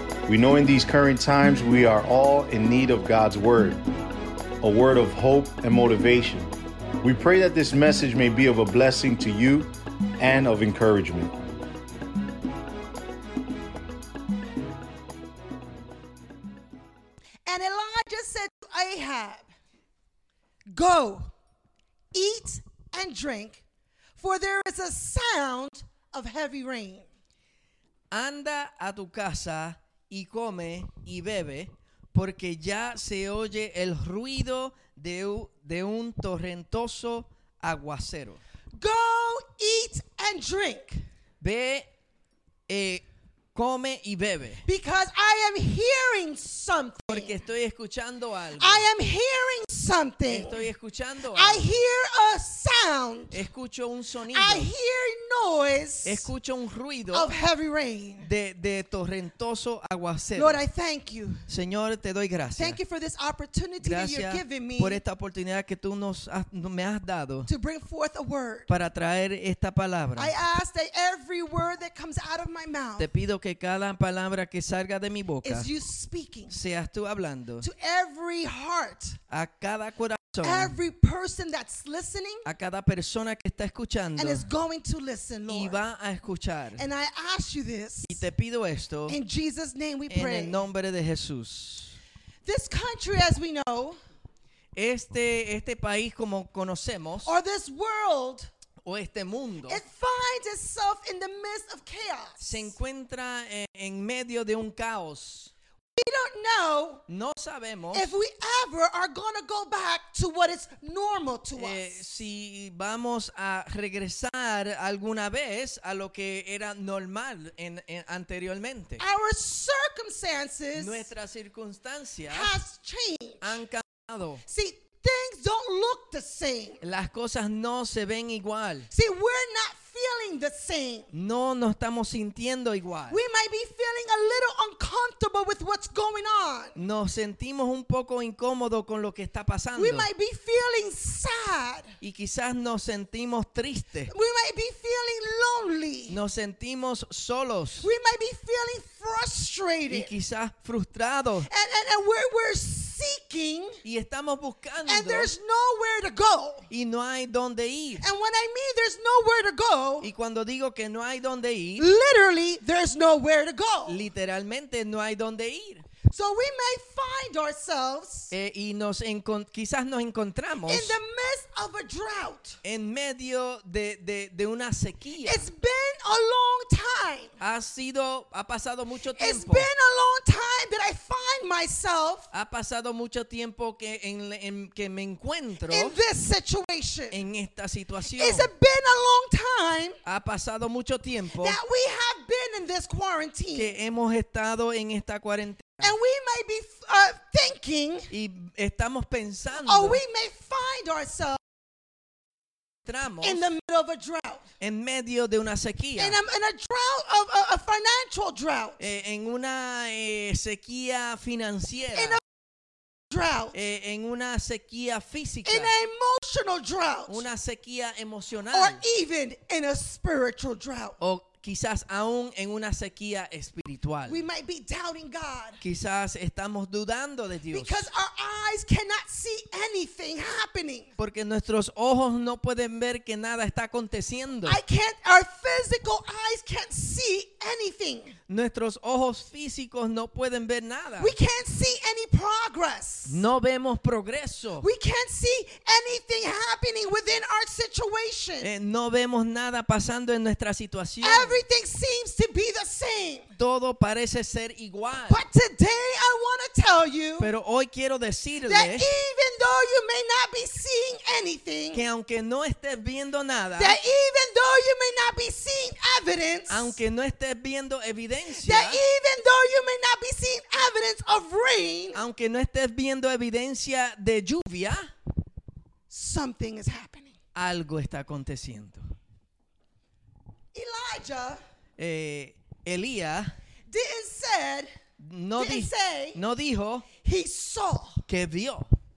We know in these current times we are all in need of God's word, a word of hope and motivation. We pray that this message may be of a blessing to you and of encouragement. And Elijah said to Ahab, Go, eat and drink, for there is a sound of heavy rain. Anda a tu casa y come y bebe, porque ya se oye el ruido de, u- de un torrentoso aguacero. Go, eat and drink, Ve, eh, come y bebe, because I am hearing something. porque estoy escuchando algo. I am hearing something. Estoy escuchando I algo. hear a sound. Escucho un sonido. I hear noise Escucho un ruido of heavy rain. de, de torrentoso aguacero. Lord, I thank you. Señor, te doy gracias. Thank you for this opportunity that you're Gracias giving me por esta oportunidad que tú nos has- me has dado. to bring forth a word. para traer esta palabra. I ask that every word that comes out of my mouth Te pido que cada palabra que salga de mi boca is you speaking seas tú hablando to every heart, a cada corazón, every person that's listening a cada persona que está escuchando and is going to listen, y Lord. va a escuchar. And I ask you this Y te pido esto in Jesus' name we en el pray. nombre de Jesús. This country, as we know, Este, este país como conocemos, or this world, o este mundo, it finds itself in the midst of chaos. se encuentra en, en medio de un caos. We don't know No sabemos if we ever are going to go back to what is normal to eh, us. si vamos a regresar alguna vez a lo que era normal en- en- anteriormente. Our circumstances Nuestras circunstancias has changed. han cambiado. See, things don't look the same. Las cosas no se ven igual. See, we're not feeling the same. No nos estamos sintiendo igual. We might be feeling a little uncomfortable with what's going on. Nos sentimos un poco incómodos con lo que está pasando. We might be feeling sad. Y quizás nos sentimos tristes. We might be feeling lonely. Nos sentimos solos. We might be feeling Y frustrated. And, quizás frustrados. and, and we're, we're seeking, Y estamos buscando. and there's nowhere to go. Y no hay dónde ir. And when I mean there's nowhere to go, Y cuando digo que no hay dónde ir, literally, there's nowhere to go. literalmente no hay dónde ir. So we may find ourselves Eh, y nos encon- quizás nos encontramos in the midst of a drought. en medio de, de- de una sequía. It's been a long time. Ha sido, ha pasado mucho It's tiempo. been a long time that I find myself Ha pasado mucho tiempo que, en, en que me encuentro in this situation. en esta situación. It's been a long time Ha pasado mucho tiempo that we have been in this quarantine. que hemos estado en esta cuarentena And we may be uh, thinking, y estamos pensando, or we may find ourselves entramos in the middle of a drought. en medio de una In a, sequía, in a drought of a, a financial drought. eh, en una eh, sequía financiera, In a drought. eh, en una sequía física, In an emotional drought. una sequía emocional. or even in a spiritual drought. o quizás aún en una sequía espiritual. We might be doubting God Quizás estamos dudando de Dios because our eyes cannot see anything happening. porque nuestros ojos no pueden ver que nada está aconteciendo. I can't, our physical eyes can't see anything. Nuestros ojos físicos no pueden ver nada. We can't see any progress. No vemos progreso. We can't see anything happening within our situation. Eh, no vemos nada pasando en nuestra situación. Everything seems to be the same. Todo parece ser igual. But today I want to tell you Pero hoy quiero that decirles even though you may not be seeing anything, que aunque no estés viendo nada, that even though you may not be seeing evidence, aunque no estés viendo evidencia, that even though you may not be seeing evidence of rain, aunque no estés viendo evidencia de lluvia, something is happening. algo está aconteciendo. Elijah Eh, Elías didn't said no, di- Didn't say. no dijo he saw. que vio.